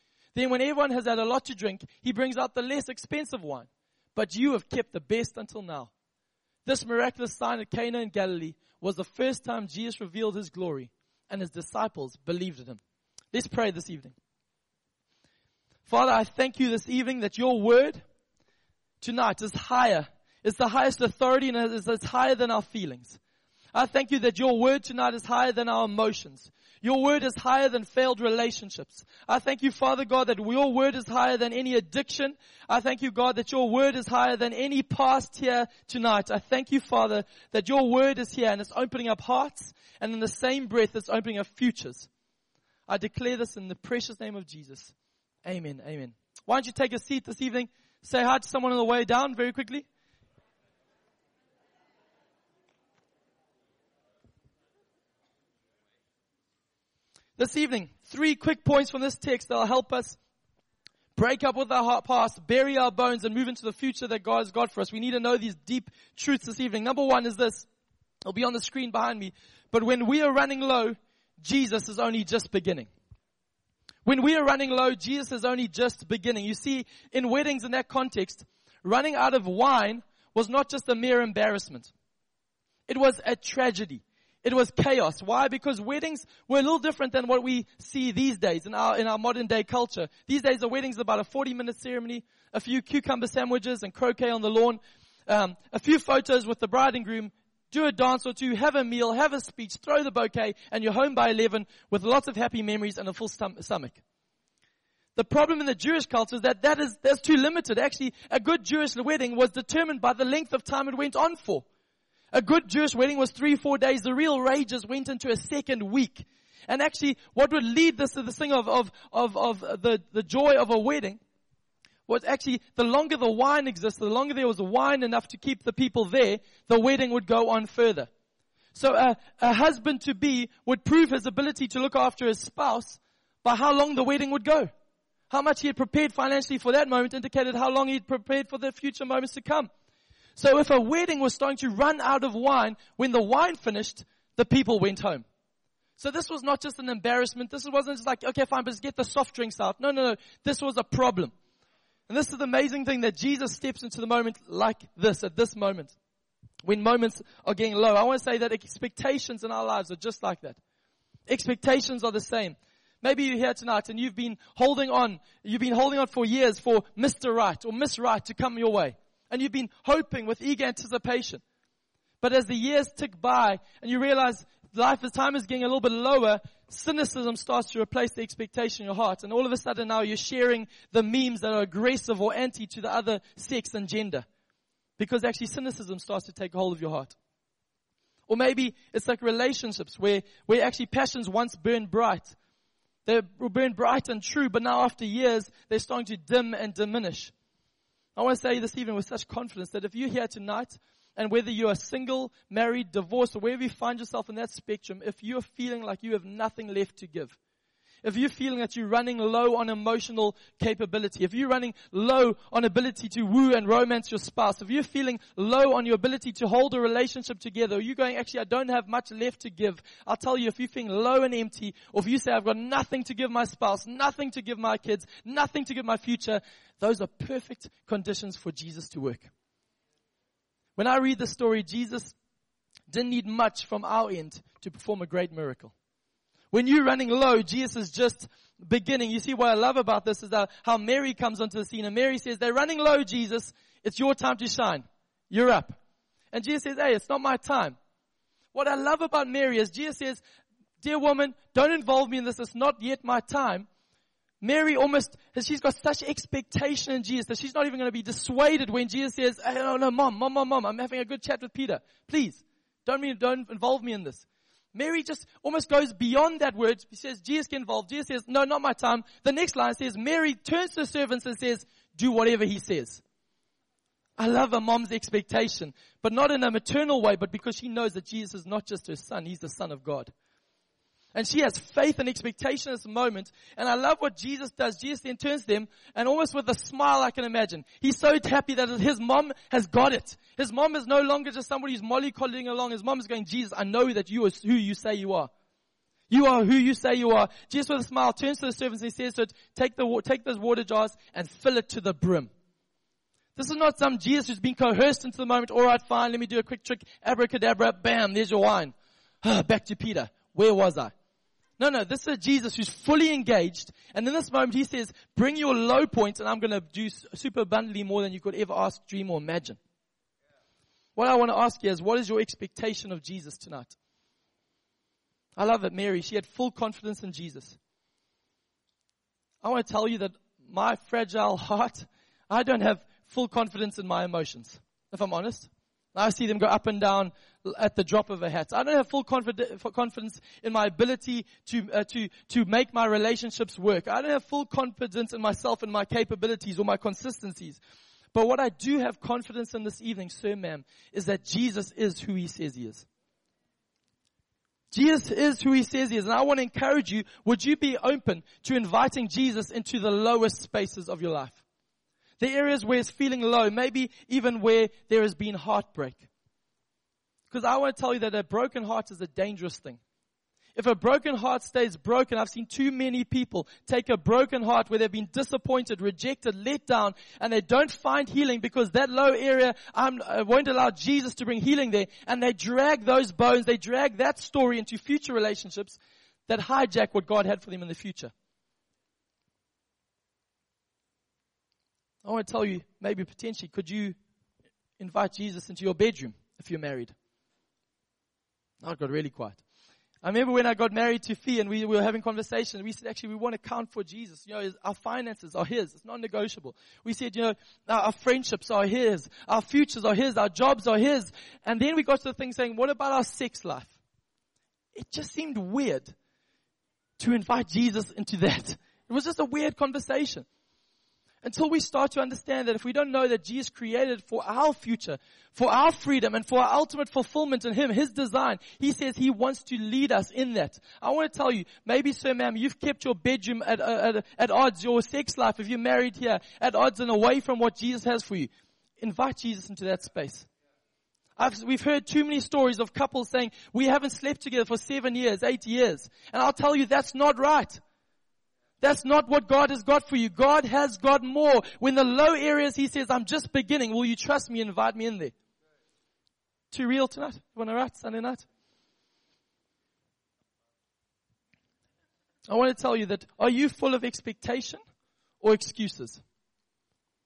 Then when everyone has had a lot to drink, he brings out the less expensive wine. But you have kept the best until now. This miraculous sign at Cana in Galilee was the first time Jesus revealed his glory and his disciples believed in him. Let's pray this evening. Father, I thank you this evening that your word tonight is higher. It's the highest authority and it's higher than our feelings. I thank you that your word tonight is higher than our emotions. Your word is higher than failed relationships. I thank you, Father God, that your word is higher than any addiction. I thank you, God, that your word is higher than any past here tonight. I thank you, Father, that your word is here and it's opening up hearts and in the same breath it's opening up futures. I declare this in the precious name of Jesus. Amen. Amen. Why don't you take a seat this evening? Say hi to someone on the way down very quickly. This evening, three quick points from this text that will help us break up with our past, bury our bones, and move into the future that God has got for us. We need to know these deep truths this evening. Number one is this. It'll be on the screen behind me. But when we are running low, Jesus is only just beginning. When we are running low, Jesus is only just beginning. You see, in weddings in that context, running out of wine was not just a mere embarrassment. It was a tragedy. It was chaos. Why? Because weddings were a little different than what we see these days in our, in our modern day culture. These days a wedding's about a 40 minute ceremony, a few cucumber sandwiches and croquet on the lawn, um, a few photos with the bride and groom, do a dance or two, have a meal, have a speech, throw the bouquet, and you're home by 11 with lots of happy memories and a full stomach. The problem in the Jewish culture is that that is, that's too limited. Actually, a good Jewish wedding was determined by the length of time it went on for. A good Jewish wedding was three, four days. The real rages went into a second week. And actually, what would lead this to the thing of, of, of, of the, the joy of a wedding was actually the longer the wine existed, the longer there was wine enough to keep the people there, the wedding would go on further. So a, a husband to be would prove his ability to look after his spouse by how long the wedding would go. How much he had prepared financially for that moment indicated how long he'd prepared for the future moments to come. So if a wedding was starting to run out of wine, when the wine finished, the people went home. So this was not just an embarrassment. This wasn't just like, okay, fine, but just get the soft drinks out. No, no, no. This was a problem. And this is the amazing thing that Jesus steps into the moment like this, at this moment. When moments are getting low. I want to say that expectations in our lives are just like that. Expectations are the same. Maybe you're here tonight and you've been holding on, you've been holding on for years for Mr. Right or Miss Right to come your way. And you've been hoping with eager anticipation. But as the years tick by and you realize life as time is getting a little bit lower, cynicism starts to replace the expectation in your heart. And all of a sudden now you're sharing the memes that are aggressive or anti to the other sex and gender. Because actually cynicism starts to take hold of your heart. Or maybe it's like relationships where, where actually passions once burned bright. They were burned bright and true, but now after years, they're starting to dim and diminish. I want to say this evening with such confidence that if you're here tonight, and whether you are single, married, divorced, or wherever you find yourself in that spectrum, if you're feeling like you have nothing left to give, if you're feeling that you're running low on emotional capability, if you're running low on ability to woo and romance your spouse, if you're feeling low on your ability to hold a relationship together, you're going, actually, I don't have much left to give, I'll tell you, if you're feeling low and empty, or if you say, I've got nothing to give my spouse, nothing to give my kids, nothing to give my future, those are perfect conditions for Jesus to work. When I read the story, Jesus didn't need much from our end to perform a great miracle. When you're running low, Jesus is just beginning. You see what I love about this is that how Mary comes onto the scene and Mary says, they're running low, Jesus. It's your time to shine. You're up. And Jesus says, hey, it's not my time. What I love about Mary is Jesus says, dear woman, don't involve me in this. It's not yet my time. Mary almost, she's got such expectation in Jesus that she's not even going to be dissuaded when Jesus says, hey, no, no, mom, mom, mom, mom, I'm having a good chat with Peter. Please, don't mean, don't involve me in this. Mary just almost goes beyond that word. He says, Jesus get involved. Jesus says, no, not my time. The next line says, Mary turns to the servants and says, do whatever he says. I love a mom's expectation, but not in a maternal way, but because she knows that Jesus is not just her son, he's the son of God. And she has faith and expectation at this moment. And I love what Jesus does. Jesus then turns to them and almost with a smile I can imagine. He's so happy that his mom has got it. His mom is no longer just somebody who's mollycoddling along. His mom is going, Jesus, I know that you are who you say you are. You are who you say you are. Jesus with a smile turns to the servants and he says take the, take those water jars and fill it to the brim. This is not some Jesus who's been coerced into the moment. All right, fine. Let me do a quick trick. Abracadabra. Bam. There's your wine. Back to Peter. Where was I? No, no, this is Jesus who's fully engaged. And in this moment, he says, bring your low points and I'm going to do super abundantly more than you could ever ask, dream, or imagine. What I want to ask you is, what is your expectation of Jesus tonight? I love it, Mary, she had full confidence in Jesus. I want to tell you that my fragile heart, I don't have full confidence in my emotions, if I'm honest. I see them go up and down at the drop of a hat. I don't have full confidence in my ability to, uh, to, to make my relationships work. I don't have full confidence in myself and my capabilities or my consistencies. But what I do have confidence in this evening, sir, ma'am, is that Jesus is who he says he is. Jesus is who he says he is. And I want to encourage you, would you be open to inviting Jesus into the lowest spaces of your life? The areas where it's feeling low, maybe even where there has been heartbreak. Because I want to tell you that a broken heart is a dangerous thing. If a broken heart stays broken, I've seen too many people take a broken heart where they've been disappointed, rejected, let down, and they don't find healing because that low area I'm, I won't allow Jesus to bring healing there. And they drag those bones, they drag that story into future relationships that hijack what God had for them in the future. I want to tell you, maybe potentially, could you invite Jesus into your bedroom if you're married? I got really quiet. I remember when I got married to Fee and we, we were having conversation, we said, actually, we want to count for Jesus. You know, our finances are His. It's non-negotiable. We said, you know, our, our friendships are His. Our futures are His. Our jobs are His. And then we got to the thing saying, what about our sex life? It just seemed weird to invite Jesus into that. It was just a weird conversation. Until we start to understand that if we don't know that Jesus created for our future, for our freedom and for our ultimate fulfillment in Him, His design, He says He wants to lead us in that. I want to tell you, maybe sir ma'am, you've kept your bedroom at, uh, at, at odds, your sex life, if you're married here, at odds and away from what Jesus has for you. Invite Jesus into that space. I've, we've heard too many stories of couples saying, we haven't slept together for seven years, eight years. And I'll tell you, that's not right. That's not what God has got for you. God has got more. When the low areas He says, I'm just beginning, will you trust me and invite me in there? Too real tonight? You want to write Sunday night? I want to tell you that are you full of expectation or excuses?